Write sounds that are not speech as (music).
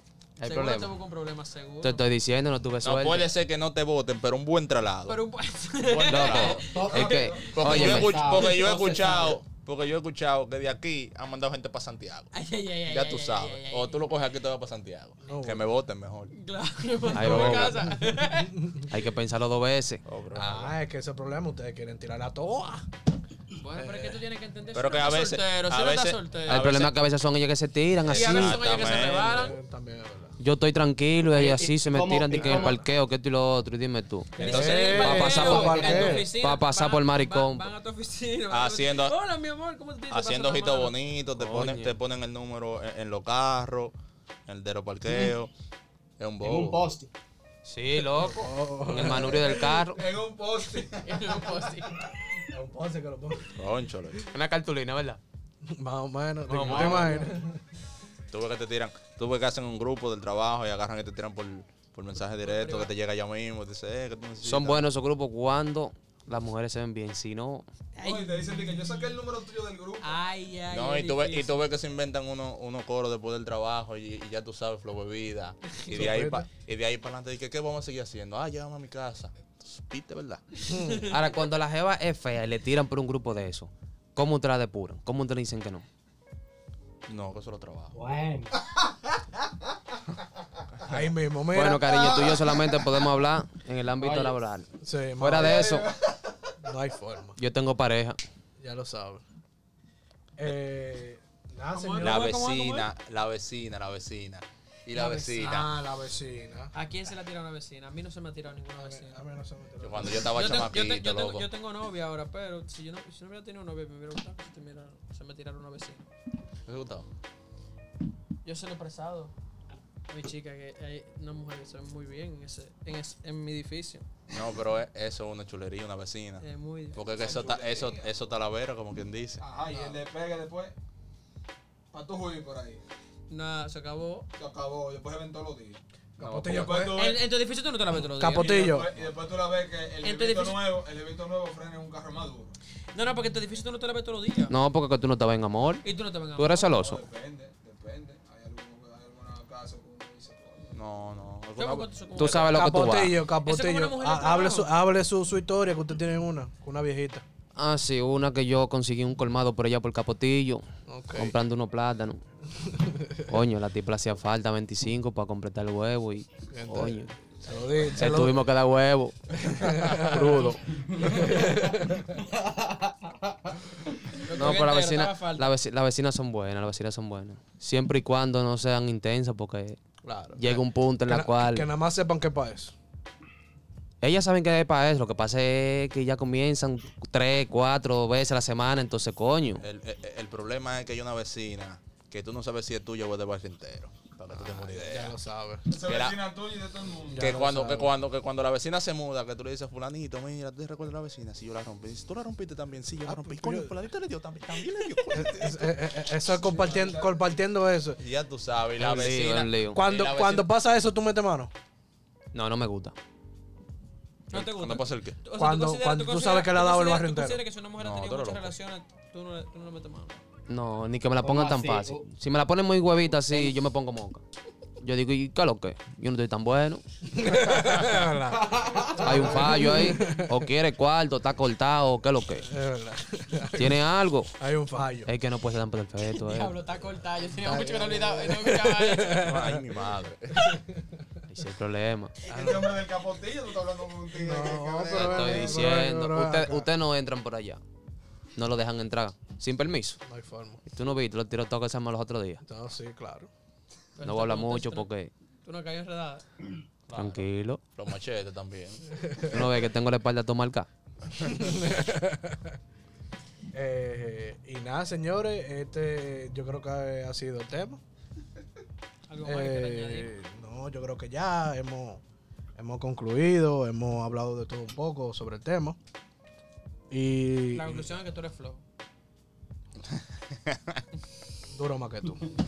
Hay seguro problema. te busca un problema seguro. Te estoy diciendo, no tuve No suerte. puede ser que no te voten, pero un buen tralado. Pero un Loco, es que, Porque, yo, he óyeme, escuch- porque yo he Entonces, escuchado, porque yo he escuchado que de aquí han mandado gente para Santiago. (laughs) Ay, ay, ay, ay, Ya ay, tú ay, sabes. ay, ay, O tú lo coges aquí y te vas para Santiago. Que me voten mejor. Claro, (laughs) para Ay, tu (laughs) bobo. casa. hay que pensarlo dos veces. Oh, bro. Ah, es que ese problema ustedes quieren tirar la toa. Bueno, pero es que tú tienes que entender Pero si que uno a está veces- soltero, si a uno está veces- soltero. a El problema veces- es que a veces son ellas que se tiran Y así. a veces son ellas que se Exactamente. rebalan. También es verdad. Yo estoy tranquilo y Oye, así ¿y se me cómo- tiran y de que en el cómo- parqueo, que esto y lo otro, y dime tú. Entonces, Tienen que va a salir pasar del por parqueo, parqueo. en tu oficina, Va a pasar van- por maricón. Van, van a tu oficina. van a tu Haciendo- oficina. Hola, mi amor, ¿cómo te te pasas Haciendo la ojitos (laughs) mano? bonitos, te Oye. ponen, te ponen el número en, en los carros, en el de los parqueos. Es un En bobo. un post. Sí, loco. En el manubrio del carro. En un (laughs) poste. Un ponce que lo ponga. Cónchale. Una cartulina, ¿verdad? Más o menos. Más o ¿Te imaginas? Tú ves que te tiran, tú ves que hacen un grupo del trabajo y agarran y te tiran por, por mensaje directo que te llega ya mismo. Te dice, eh, que tú necesitas. Son buenos esos grupos cuando las mujeres se ven bien. Si no, Oye, te dicen de que yo saqué el número tuyo del grupo. Ay, ay, No, ay, y tú, ves, y difícil. tú ves que se inventan unos unos coros después del trabajo y, y ya tú sabes, flow (laughs) bebida. Y de ahí para adelante, dije, ¿qué vamos a seguir haciendo? Ah, llévame a mi casa. Supiste, ¿verdad? (laughs) ahora cuando la jeva es fea y le tiran por un grupo de eso, ¿cómo te la depuran? ¿Cómo te dicen que no? No, que eso lo trabajo. Bueno. Ahí mismo, mira. Bueno, cariño, tú ah. y yo solamente podemos hablar en el ámbito Oye. laboral. Sí, Fuera más- de eso, No hay forma. yo tengo pareja. Ya lo sabes. Eh, nada, ¿Cómo es? señora. La ¿Cómo es? ¿Cómo es? vecina, la vecina, la vecina. Y la, La vecina. Ah, la vecina. ¿A quién se la tira una vecina? A mí no se me ha tirado ninguna vecina. A mí no se me Yo tiró. Cuando yo estaba Yo tengo, yo, te- chamaquito, yo tengo- loco. yo tengo novia ahora, pero si yo no, si no hubiera tenido novia, me hubiera gustado que se, te mirara- se me tirara una vecina. ¿Te gustó? Yo se lo he expresado a mi chica que hay una mujer que se ve muy bien en, ese, en, ese- en mi edificio. No, pero es- eso es una chulería, una Ah. vecina. Es muy difícil. Porque que eso está, eso, eso talavera, como quien dice. Ajá, y él le pega después. Pa' tu juicio por ahí. Nada, se acabó. Se acabó. Después se ven todos los días. Capotillo, Después tú En, eh. ves- en tu edificio tú no te la ves todos los días. Capote- Capotillo. Y pues. después, y después tú la ves que el En tu evento edificio- nuevo, el evento nuevo frena un carro más duro. No, no, porque en tu edificio tú no te la ves todos los días. No, porque tú no te en amor. Y tú no te vengas. Tú eres celoso. Depende, depende. Hay algunos hay algunos casos que uno dice, coño. No, no. Tú sabes lo que tú vas. Capotillo, Eso es como una capotillo. mujer de Ah, Hable su, trabajo. hable su, su historia, que usted tiene una, con una viejita. Ah, sí, una que yo conseguí un colmado por allá por Capotillo, Ok. comprando unos (laughs) plátanos. Coño, la tipa le hacía falta 25 para completar el huevo y. Coño. Se lo di, se Le lo- tuvimos que (laughs) dar huevo. Crudo. No, pero la vecina, la veci- las vecinas son buenas, las vecinas son buenas. Siempre y cuando no sean intensas, porque Claro. llega un punto en que la na- cual. Que nada más sepan qué para eso. Ellas saben que es para eso. Lo que pasa es que ya comienzan tres, cuatro veces a la semana, entonces coño. El, el- el problema es que hay una vecina que tú no sabes si es tuya o es de barrio entero. Para que tú tengas una idea. lo (laughs) sabes. Esa Que la- vecina tuya y de todo el mundo. ya Que lo cuando, que, sabes. cuando, que cuando la vecina se muda, que tú le dices, fulanito, mira, ¿tú te recuerdas la vecina? Si yo la rompí. Si tú la rompiste también, sí, yo la rompí. Coño, fulanito le dio también, también le dio. coño. Eso es compartiendo, compartiendo eso. Y ya tú sabes, y Es la un lío, es vecina. un lío. Cuando, y la cuando vecina- pasa eso, tú metes mano. No, no me gusta. No te gusta. ¿Cuándo pasa el qué? O sea, Cuando- consideras- cuando tú consideras- sabes que le ha dado el consideras- barrio tú entero. consideras que si una mujer No, ha tenido tú eres muchas loco. relaciones, tú no, le- tú no le metes mano. No, ni que me la ¿Cómo pongan tan así? fácil. Oh. Si me la ponen muy huevita así, yo me pongo moca. Yo digo, ¿y qué es lo que? Yo no estoy tan bueno. verdad. Hay un fallo ahí. O quiere cuarto, está cortado, ¿qué es lo que? Es verdad. Eh. Tiene algo. (laughs) Hay un fallo. Es que no puede ser tan perfecto. eh. Diablo, está cortada. Yo tenía mucho que no eh, olvidaba. No escuchaba eso. Ay, mi madre. Ese es el problema. Este hombre del capotillo, tú estás hablando con un tigre No, que (laughs) cabrón. pero- Estoy ven, diciendo. ven, ven Ustedes acá. ustedes no entran por allá. No lo dejan entrar. Sin permiso. No hay forma. Y Tú no viste los tiros que se arman los otros días. No, sí, claro. No voy a hablar mucho porque. Tú no caes enredada. Tranquilo. Los machetes también. Tú no ves que tengo la espalda toda marcada. Eh, y nada, señores, este yo creo que ha sido el tema. Algo más que Eh, quieras añadir. no, yo creo que ya hemos, hemos concluido, hemos hablado de todo un poco sobre el tema. Y La conclusión es que tú eres flojo. duro más que tú.